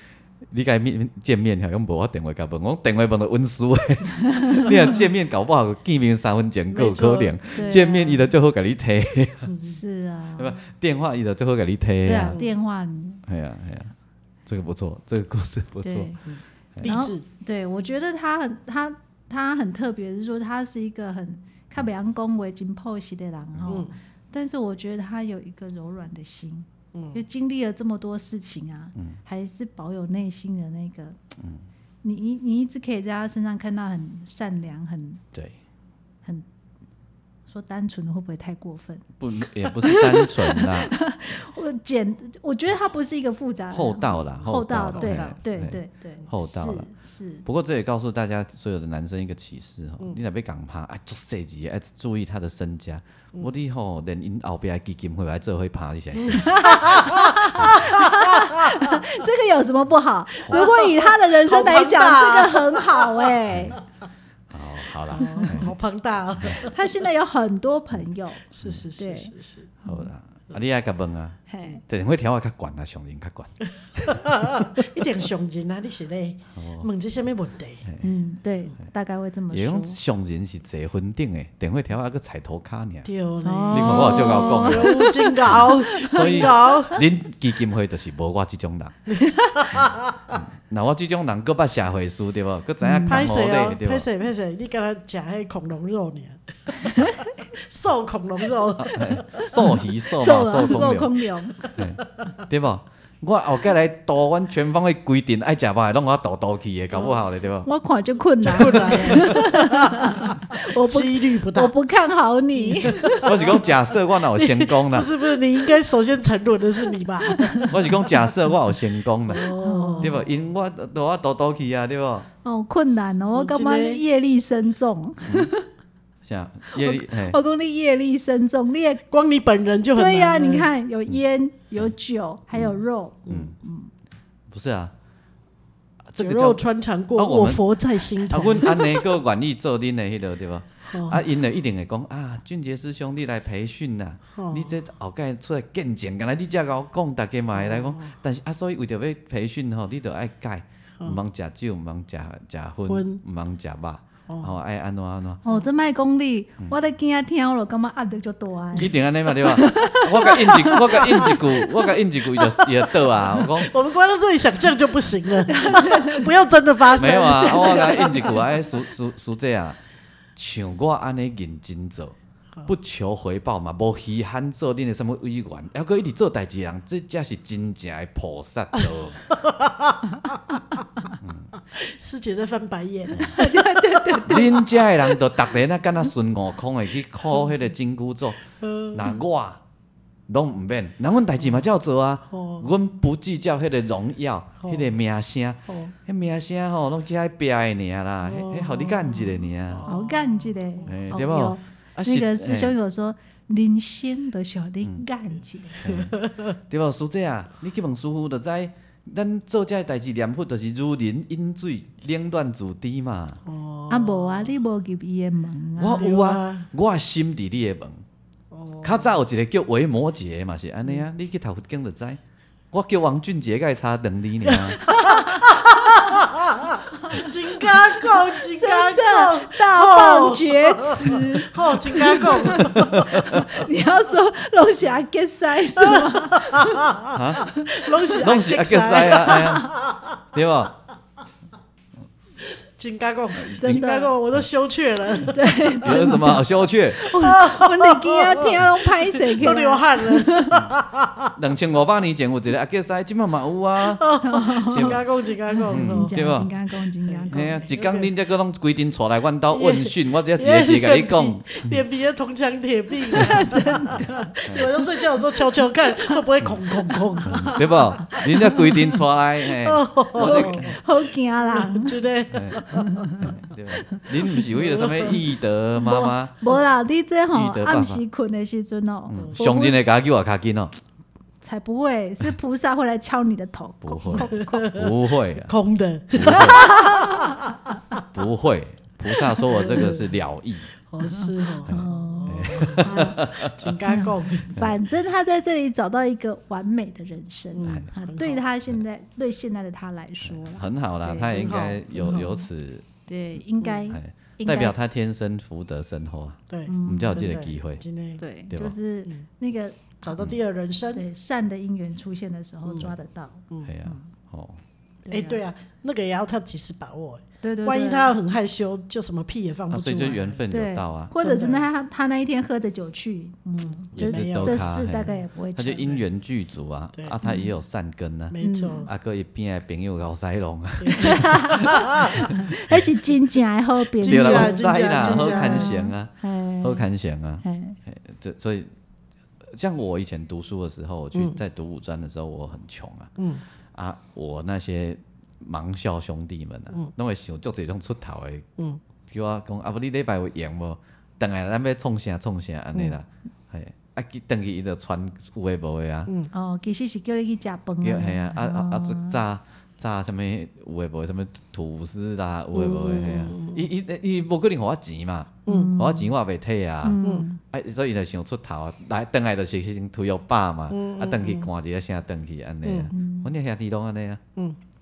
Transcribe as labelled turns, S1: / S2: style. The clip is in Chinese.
S1: 你甲伊面见面，吓，讲无我电话甲问，我讲电话问到温书诶， 你若见面搞不好见面三分钟够有可能，
S2: 对啊
S1: 见面伊就最好甲你提，
S2: 是啊，
S1: 对吧？电话伊就最好甲你提
S2: 对啊
S1: 啊，，
S2: 电话你，
S1: 哎呀哎呀，这个不错，这个故事不错。
S2: 对。
S1: 哎
S3: 励
S2: 然后
S3: 志，
S2: 对，我觉得他很他他很特别，是说他是一个很看北洋恭维紧 pose 的人哈、哦但是我觉得他有一个柔软的心，就经历了这么多事情啊，
S1: 嗯
S2: 还是保有内心的那个，你你你一直可以在他身上看到很善良，很
S1: 对，
S2: 很说单纯会不会太过分？
S1: 不也不是单纯 啦，
S2: 我简我觉得他不是一个复杂的人
S1: 厚道啦，
S2: 嗯厚
S1: 道
S2: 道，
S1: 啦，
S2: 对
S1: 嘿
S2: 对
S1: 嘿
S2: 对对，
S1: 厚道了
S2: 是是，
S1: 不过这也告诉大家所有的男生一个启示哦，
S2: 嗯
S1: 你若被港拍，哎，做设计，哎，注意他的身家。
S2: 嗯
S1: 我你吼，连因后壁的基金会来做会拍你先。
S2: 这个有什么不 好？如果以他的人生来讲，
S3: 好
S2: 这个很好 哎、
S1: 哦，好啦，
S3: 好庞大哦，
S1: 哎
S2: 他现在有很多朋友，
S3: 是是是
S2: 对
S3: 是是，
S1: 好啦，啊，你爱甲问啊，
S2: 嘿，
S1: 电话条我较悬啦，上人较悬。
S3: 一点雄人啊，你是咧
S1: 哦
S3: 问这些咩问题？
S1: 哎
S2: 嗯，对，大概会这么
S1: 也
S2: 说
S1: 讲。上人是坐婚顶诶，电话条啊个菜头卡尔。
S3: 对咧，
S1: 你看我有这
S3: 哦
S1: 够啊
S3: 有真哦搞，
S1: 所以
S3: 真搞，
S1: 讲， 恁基金会就是无我即种人。嗯那我即种人，搁捌社会事对无？搁知影
S3: 拍
S1: 干
S3: 谁
S1: 好
S3: 哦
S1: 咧，对无
S3: 拍？谁拍谁，你跟他吃迄恐龙肉 呢？瘦恐龙肉，
S1: 瘦鱼 瘦嘛，
S3: 啊
S2: 做了做
S1: 瘦空流，
S2: 空流，
S1: 对无？我后过来度，阮全方位规定爱食饭，拢我度度去的，搞不好咧，对 无？
S2: 我看就困难了。我不，
S3: 几率不大
S2: 我。不看好你。
S1: 我是讲假设我若有成功
S3: 不
S1: 啦，
S3: 是不是，你应该首先沉沦的是你吧？
S1: 我是讲假设我有成功啦，
S3: 哦，
S1: 对无？因我度我度度去啊，对无？
S2: 哦，困难哦，我
S3: 真
S2: 感
S3: 的
S2: 觉你业力深重，
S1: 啥？夜
S3: 哦
S1: 里嘿，
S2: 我讲你业力深重，你也
S3: 光你本人哎就很
S2: 对呀、
S3: 难了嗯
S2: 你看
S1: 嗯
S2: 有烟，有酒，还有肉，
S1: 不是啊，这
S3: 酒
S1: 个叫
S3: 肉穿肠过，
S1: 啊我
S3: 我
S1: 们
S3: 佛在心
S1: 啊，
S3: 头。
S1: 阮安尼个愿意做恁的迄落对无？
S3: 哦
S1: 啊，因就一定会讲啊，俊杰师兄，你来培训啦，
S3: 哦
S1: 你这后盖出来见证，敢若你遮敖讲，大家嘛会来
S3: 哦
S1: 讲。但是啊，所以为着要培训吼，你着爱改，毋通食酒，毋通食食
S3: 哦薰哦
S1: 薰，毋通食肉，吼爱安怎 安怎。
S3: 嗯
S2: 哦，这卖功力，我在今仔听了，感觉压力就大的。
S1: 一定安尼嘛对吧？我甲应一，我甲应一句，我甲应一句，伊就伊就倒啊！我讲。
S3: 我们光用这里想象就不行了，不要真的发生。
S1: 没有啊，啊我来应一句啊，哎苏苏苏姐啊，像我安尼认真做，不求回报嘛，无稀罕做恁的什么委员，还佫一直做代志的人，这才是真正的菩萨道。
S3: 师姐在翻白眼，
S1: 恁遮的人，就逐日啊，敢若孙悟空的去靠迄个金箍咒，那我拢毋免，那阮代志嘛照做啊，阮不计较迄个荣耀，迄个名声，
S3: 哦，
S1: 迄名声吼，拢去遐拼的尔啦，迄迄互你干一个尔。啊
S2: 好干这个，
S1: 哎
S2: 哦
S1: 对吧
S2: 有
S1: 啊
S2: 那个
S1: 是
S2: 师兄有说，人生都小的干这个，
S1: 对无，师姐啊，你去问师傅就知，咱做这代志念佛，就是如人饮水，冷暖自知嘛。
S2: 啊无啊，你无入伊的门啊，
S1: 我有
S3: 对
S1: 啊
S3: 啊，
S1: 我的心伫你的门。较早有一个叫维摩诘的嘛是安尼啊，你去读佛经就知。我叫王俊杰，甲伊差两年尔。
S3: 金刚共，金刚共，
S2: 大放厥词。
S3: 哦，金刚共，
S2: 你要说龙虾 get 塞是吗？
S3: 拢是
S1: 拢是阿吉西啊，哎呀，对无？
S3: 金刚共，
S2: 真的
S3: 金刚共，我都羞怯了，
S2: 对，
S1: 有什么哦好羞怯？
S2: 我我那今要听拢拍谁去
S3: 都流
S2: 了？
S3: 汗了。
S1: 两千五百年前有一个阿吉西，即满嘛有啊。
S3: 金刚共，金刚共，
S2: 金
S1: 对吧
S2: 刚金刚功，金刚
S1: 嘿啊
S2: 功，，
S1: 一工恁则搁拢规定带来阮兜问讯，我才一个一个甲你讲。
S3: 脸皮的铜墙铁壁，真的。晚上睡觉的时候敲敲看，会不会恐恐恐？
S1: 嗯 对不？人家规定出来，嘿，
S2: 哦
S1: 我这个
S2: 好惊啦！
S3: 真的，
S1: 对吧？恁不是为了什么易德妈妈？
S2: 无啦，你这吼
S1: 你得办法
S2: 暗时困的时阵哦，
S1: 嗯，
S2: 我
S1: 上进的家叫我卡紧哦，
S2: 才不会，是菩萨会来敲你的头。
S1: 不会，不会啊，
S3: 空的。
S1: 不会。菩萨说我这个是了义，
S3: 哦，是哦，
S2: 哦，啊
S3: 金刚共，
S2: 反正他在这里找到一个完美的人生
S3: 嗯
S2: 啊
S3: 很，
S2: 对
S3: 好
S2: 他现在对现在的他来说啦，
S1: 很好啦，
S2: 对
S1: 他也应该有
S2: 很好
S1: 有此，
S2: 对，应该
S1: 哎，
S2: 应该
S1: 代表他天生福德深厚啊，
S3: 对，
S1: 我们
S2: 嗯，
S1: 才有这个机会。
S3: 今天
S2: 对，
S1: 对吧
S2: 就是
S3: 嗯
S2: 那个
S3: 找到第二人生。
S2: 对嗯善的因缘出现的时
S1: 嗯
S2: 候抓得到。
S1: 哎呀，哦，
S3: 哎、
S2: 啊
S3: 对啊，那个也要他及时把握、
S2: 对对，
S3: 万一
S2: 对
S3: 他很害羞，就什么屁也放不
S1: 啊
S3: 出
S1: 所
S3: 来。
S1: 以就缘分
S2: 对
S1: 有到啊，
S2: 或者是
S3: 真的
S2: 那他他那一天喝着酒去，嗯，
S1: 也
S2: 这
S3: 没
S1: 是
S3: 有
S1: 都
S2: 这
S1: 卡
S2: 事大概
S1: 嘿，
S2: 也不会
S1: 他就
S2: 成。
S1: 因缘具足啊
S3: 对，
S1: 啊，他也有善根啊，
S3: 没错，
S2: 嗯
S1: 啊，搁伊边的朋友搞西龙啊，
S2: 而且真正还好别
S3: 真
S1: 对
S3: 正
S1: 啦，
S3: 的
S1: 我
S2: 人，
S1: 知啦，
S3: 真正的
S1: 好
S3: 真正
S1: 看
S3: 的
S1: 相啊，
S3: 嗯
S2: 哎
S1: 好看相啊，
S2: 哎
S1: 这所以像我以前读书的时候，我去在读五专的时候，我很穷啊，
S3: 嗯
S1: 啊，我那些盲校兄弟们啊，拢会想足侪种出头的，
S3: 嗯，
S1: 叫我讲啊，无你礼拜有闲无？等下咱要创啥创啥安尼啦，
S3: 嗯
S1: 嘿，啊，去等去伊就穿有诶无诶啊，
S2: 哦，其实是叫你去食饭
S1: 叫嘿
S2: 啊，
S1: 啊，啊啊啊，这炸炸什物有诶无诶，什物吐司啦，有诶无
S2: 嗯
S1: 诶，嘿啊，伊伊伊无可能互我钱嘛，互我钱我也袂退啊，
S2: 嗯，
S1: 啊，所以伊就想出头啊，来等来就是先推药爸嘛，
S2: 嗯
S1: 啊，等去看一下啥，等去安尼啊，阮遐兄弟拢安尼啊，
S3: 嗯，